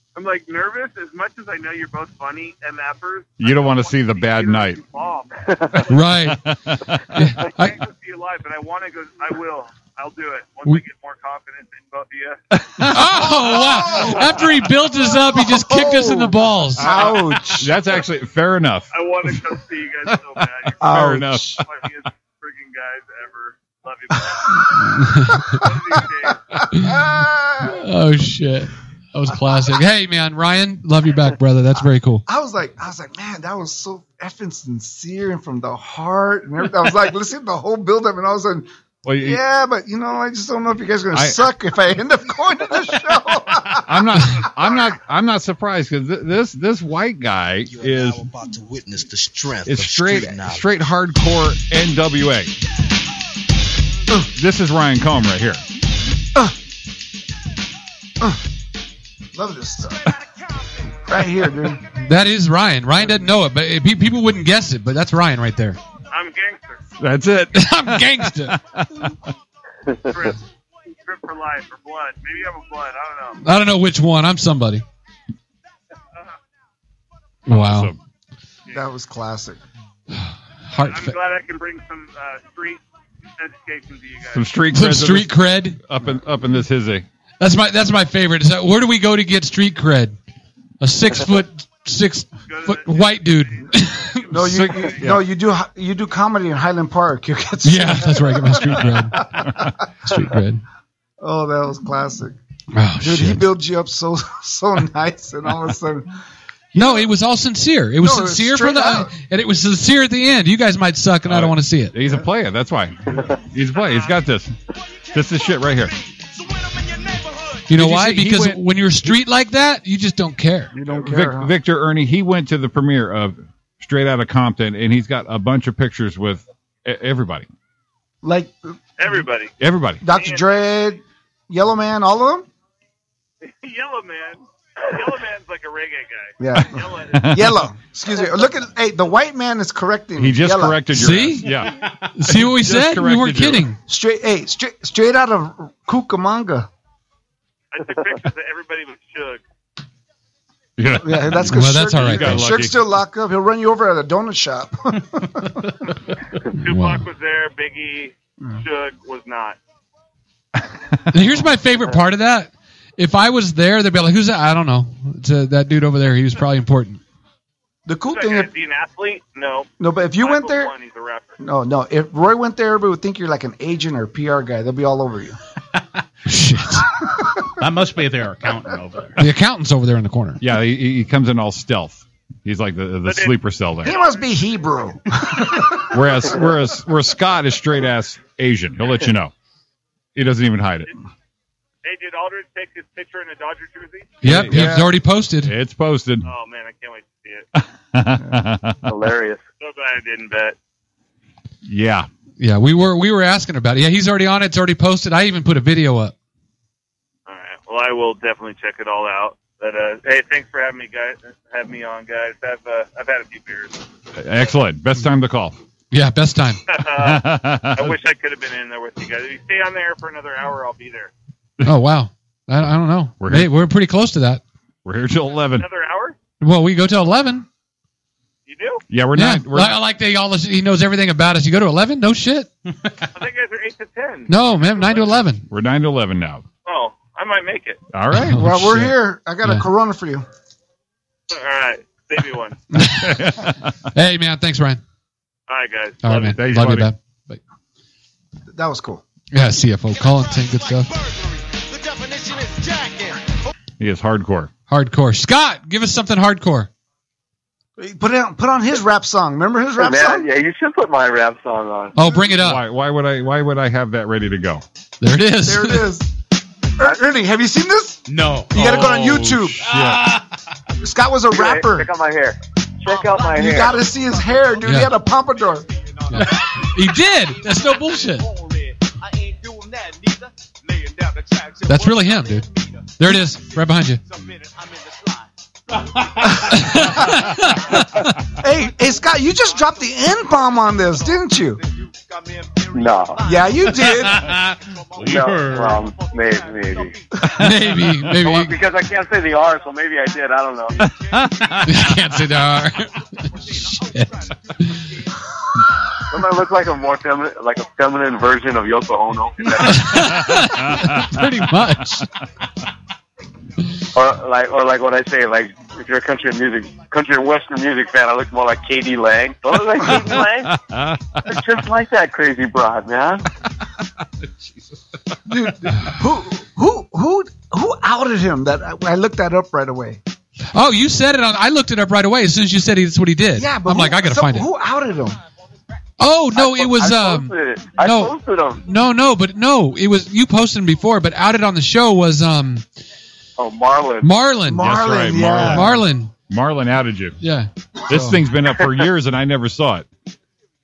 I'm like nervous as much as I know you're both funny MFers. You I don't wanna want see the bad either of night. you fall. right. I I- can't go see you live, but I want to go. I will. I'll do it once We- I get more confidence in both of you. Oh wow! After he built us up, he just kicked us in the balls. Ouch. That's actually fair enough. I want to go see you guys so bad. You're Ouch. Fair enough. the funniest freaking guys ever. Love you. both. One of these oh days, shit! That was classic. hey, man, Ryan, love you back, brother. That's very cool. I was like, I was like, man, that was so effing sincere and from the heart and everything. I was like, listen, to the whole buildup, and all of a sudden, Well, you- yeah, but you know, I just don't know if you guys are gonna I- suck if I end up going to the show. I'm not. I'm not. I'm not surprised because th- this this white guy You are is now about to witness the strength is of straight street knowledge. straight hardcore NWA. This is Ryan Combe right here. Love this stuff. Right here, dude. That is Ryan. Ryan doesn't know it, but it, pe- people wouldn't guess it. But that's Ryan right there. I'm gangster. That's it. I'm gangsta. Strip, strip for life or blood. Maybe I'm a blood. I don't know. I don't know which one. I'm somebody. Wow. Awesome. That was classic. Heart. I'm glad I can bring some uh, street education to you guys. Some street Some creds street cred. up in up in this hizzy. That's my that's my favorite. Is that, where do we go to get street cred? A six foot six Go to foot the- white dude. No, you, Sick- you- yeah. no, you do you do comedy in Highland Park. You get yeah, that's where I get my street cred. Street cred. Oh, that was classic, Oh, dude. He shit. built you up so so nice, and all of a sudden, No, it was all sincere. It was No, it was sincere from straight the out. and it was sincere at the end. You guys might suck, and I don't want to see it. He's a player. That's why. He's a player. He's got this. This is shit right here. You know Did you why? see he because went- when you're street like that, you just don't care. you don't Vic, care. huh? Victor Ernie, he went to the premiere of Straight Outta Compton, and he's got a bunch of pictures with e- everybody. Like Everybody. Everybody. Dr. Dre, Yellow Man, all of them. Yellow man. Yellow man's like a reggae guy. Yeah, Yellow. yellow. Excuse me. Look at hey, the white man is correcting. He just yellow. corrected your See? ass. Yeah. See what we Just said? We weren't corrected you. kidding. straight. Hey, straight straight out of Cucamonga. I took pictures of everybody with Suge. Yeah. Yeah, that's good. Well, that's all right. Got lucky. Shirk still lock up. He'll run you over at a donut shop. Tupac was there. Biggie. Suge was not. And here's my favorite part of that. If I was there, they'd be like, "Who's that?" I don't know. It's, uh, that dude over there. He was probably important. the cool Is that thing, guy if, be an athlete? No. no, but if you went there, One, he's a rapper. no, no. If Roy went there, everybody would think you're like an agent or PR guy. They'll be all over you. Shit. That must be their accountant over there. The accountant's over there in the corner. Yeah, he, he comes in all stealth. He's like the, the But it- sleeper cell He there. must be Hebrew. Whereas whereas whereas Scott is straight ass Asian. He'll let you know. He doesn't even hide it. Hey, did Aldridge take his picture in a Dodger jersey? Yep, Yeah. it's already posted. It's posted. Oh man, I can't wait to see it. Hilarious. So glad I didn't bet. yeah. Yeah, we were we were asking about it. Yeah, he's already on it. It's already posted. I even put a video up. All right. Well, I will definitely check it all out. But uh, hey, thanks for having me, guys. Have me on, guys. I've uh, I've had a few beers. Excellent. Best time to call. Yeah, best time. I wish I could have been in there with you guys. If you stay on there for another hour, I'll be there. Oh wow, I, I don't know. We're We're, here. we're pretty close to that. We're here till eleven. Another hour? Well, we go to eleven. You do? Yeah, we're yeah, not we're I I like that. All he knows everything about us. You go to eleven? No shit. I think guys are eight to ten. No, man, nine to eleven. we're nine to eleven now. Oh, I might make it. All right. Oh, well, we're shit. here. I got Yeah. a Corona for you. All right. Save me one. Hey man, thanks Ryan. All right, guys. All Love right, you. man. Thanks, Love buddy. you, man. Bye. That was cool. Yeah, CFO Colin, saying good stuff. The definition is jacking. he is hardcore. Hardcore. Scott, give us something hardcore. Put on put on his rap song. Remember his rap Man, song? yeah, you should put my rap song on. Oh, bring it up. Why why would I why would I have that ready to go? There it is. There it is. Er- Ernie, have you seen this? No. You gotta go on Oh, YouTube. Shit. Scott was a rapper. Check out my hair. Check out my You hair. gotta see his hair, dude. Yeah. He had a pompadour. He did. That's no bullshit. That's really him, dude. There it is, right behind you. Hey, hey, Scott, you just dropped the N bomb on this, didn't you? No. Yeah, you did. We No, were- well, um, maybe, maybe. maybe, maybe Well, you because I can't say the R, so maybe I did. I don't know. can't say there. Shit. Don't I look like a more feminine, like a feminine version of Yoko Ono, Pretty much. or like, or like what I say, like if you're a country music, country and western music fan, I look more like Katie Lang. Don't I look like Katie Lang? It's just like that crazy broad, man. Dude, who, who, who who outed him? That uh, I, I looked that up right away. Oh, you said it on. I looked it up right away as soon as you said he, that's what he did. Yeah, but I'm who- like, I gotta so find it. Who outed him? Oh no, it was I um. posted it. I no. posted them. No, no, but no, it was you posted him before, but outed on the show was um Oh, Marlon. Marlon. Marlon, right, yeah. Marlon. Marlon outed you. Yeah. This Oh. thing's been up for years and I never saw it.